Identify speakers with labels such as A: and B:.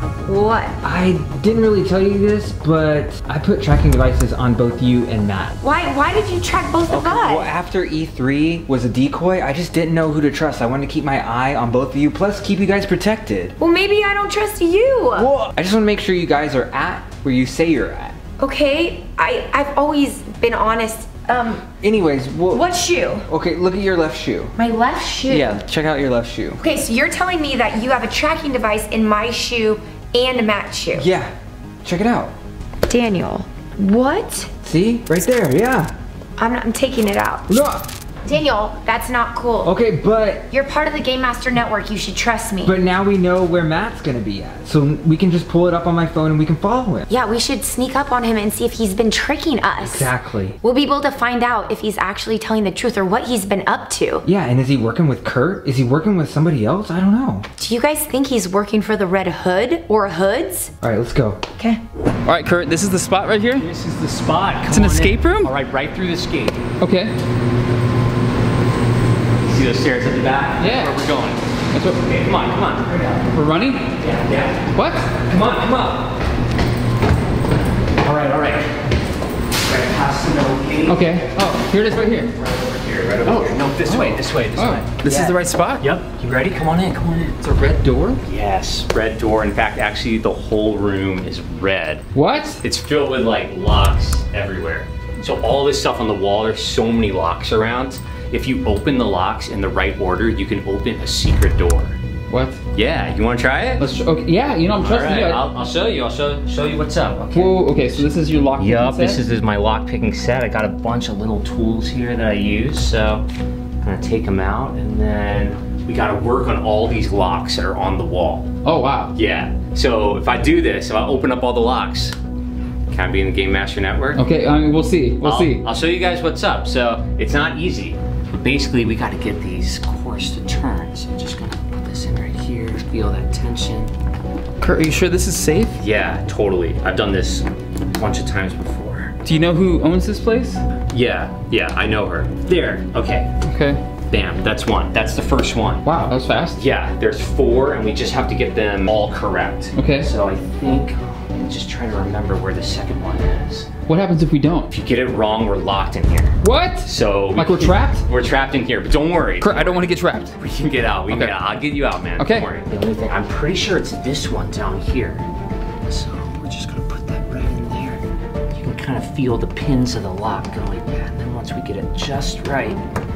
A: What?
B: I didn't really tell you this, but I put tracking devices on both you and Matt.
A: Why why did you track both of us?
B: Well, after E3 was a decoy, I just didn't know who to trust. I wanted to keep my eye on both of you, plus keep you guys protected.
A: Well, maybe I don't trust you.
B: Well, I just want to make sure you guys are at where you say you're at.
A: Okay, I, I've always been honest. Um,
B: Anyways, well,
A: what shoe?
B: Okay, look at your left shoe.
A: My left shoe.
B: Yeah, check out your left shoe.
A: Okay, so you're telling me that you have a tracking device in my shoe and Matt's shoe.
B: Yeah, check it out.
A: Daniel, what?
B: See? Right there, yeah.
A: I'm, not, I'm taking it out.
B: No.
A: Daniel, that's not cool.
B: Okay, but
A: You're part of the Game Master Network. You should trust me.
B: but now we know where Matt's gonna be at. So we can just pull it up on my phone and we can follow him.
A: yeah, we should sneak up on him and see if he's been tricking us.
B: Exactly.
A: We'll be able to find out if he's actually telling the truth or what he's been up to.
B: Yeah, and is he working with Kurt? Is he working with somebody else? I don't know.
A: Do you guys think he's working for the Red Hood or Hoods?
B: All right, let's go.
A: Okay.
C: All right, Kurt, this is the spot right here.
D: This is the spot.
C: It's an escape room?
D: All right, right through this gate.
C: Okay.
D: See those stairs at the back?
C: Yeah.
D: Where we're going.
C: That's what,
D: Okay, come on, come on.
C: We're running?
D: Yeah, yeah.
C: What?
D: Come on, come on. All right, all right. Right past the no.
C: Okay. Oh, here it is right here.
D: Over here, right over
C: Oh.
D: here. No, this oh. way, this way, this
C: Oh,
D: way.
C: this is the right spot?
D: Yep. You ready? Come on in, come on in.
C: It's a red door?
D: Yes, red door. In fact, actually, the whole room is red.
C: What?
D: It's filled with like locks everywhere. So all this stuff on the wall, there's so many locks around. If you open the locks in the right order, you can open a secret door.
C: What?
D: Yeah, you want to try it?
C: Let's, okay, yeah, you know, I'm trusting
D: right,
C: you. I-
D: I'll, I'll show you. I'll show show you what's up. Okay.
C: Whoa, okay, so this is your lock
D: Yup, this
C: set?
D: is my lock picking set. I got a bunch of little tools here that I use. So I'm Gonna take them out, and then we gotta work on all these locks that are on the wall.
C: Oh wow.
D: Yeah. So if I do this, if I open up all the locks, can I be in the Game Master Network?
C: Okay, I mean, we'll see. We'll
D: I'll,
C: see.
D: I'll show you guys what's up. So it's not easy. But basically, we got to get these cores to turn. So I'm just gonna put this in right here. Feel that tension.
C: Kurt, are you sure this is safe?
D: Yeah, totally. I've done this a bunch of times before.
C: Do you know who owns this place?
D: Yeah, yeah, I know her. There. Okay.
C: Okay.
D: Bam. That's one. That's the first one.
C: Wow, that was fast.
D: Yeah, there's four, and we just have to get them all correct.
C: Okay.
D: So I think I'm just trying to remember where the second one is.
C: What happens if we don't?
D: If you get it wrong, we're locked in here.
C: What?
D: So
C: Like we're trapped?
D: We're trapped in here, but don't worry.
C: I don't want to get trapped.
D: We can get out. We can
C: Okay.
D: get out. I'll get you out, man.
C: Okay.
D: Don't worry. The only thing I'm pretty sure it's this one down here. So we're just gonna put that right in there. You can kind of feel the pins of the lock going. Yeah, and then once we get it just right,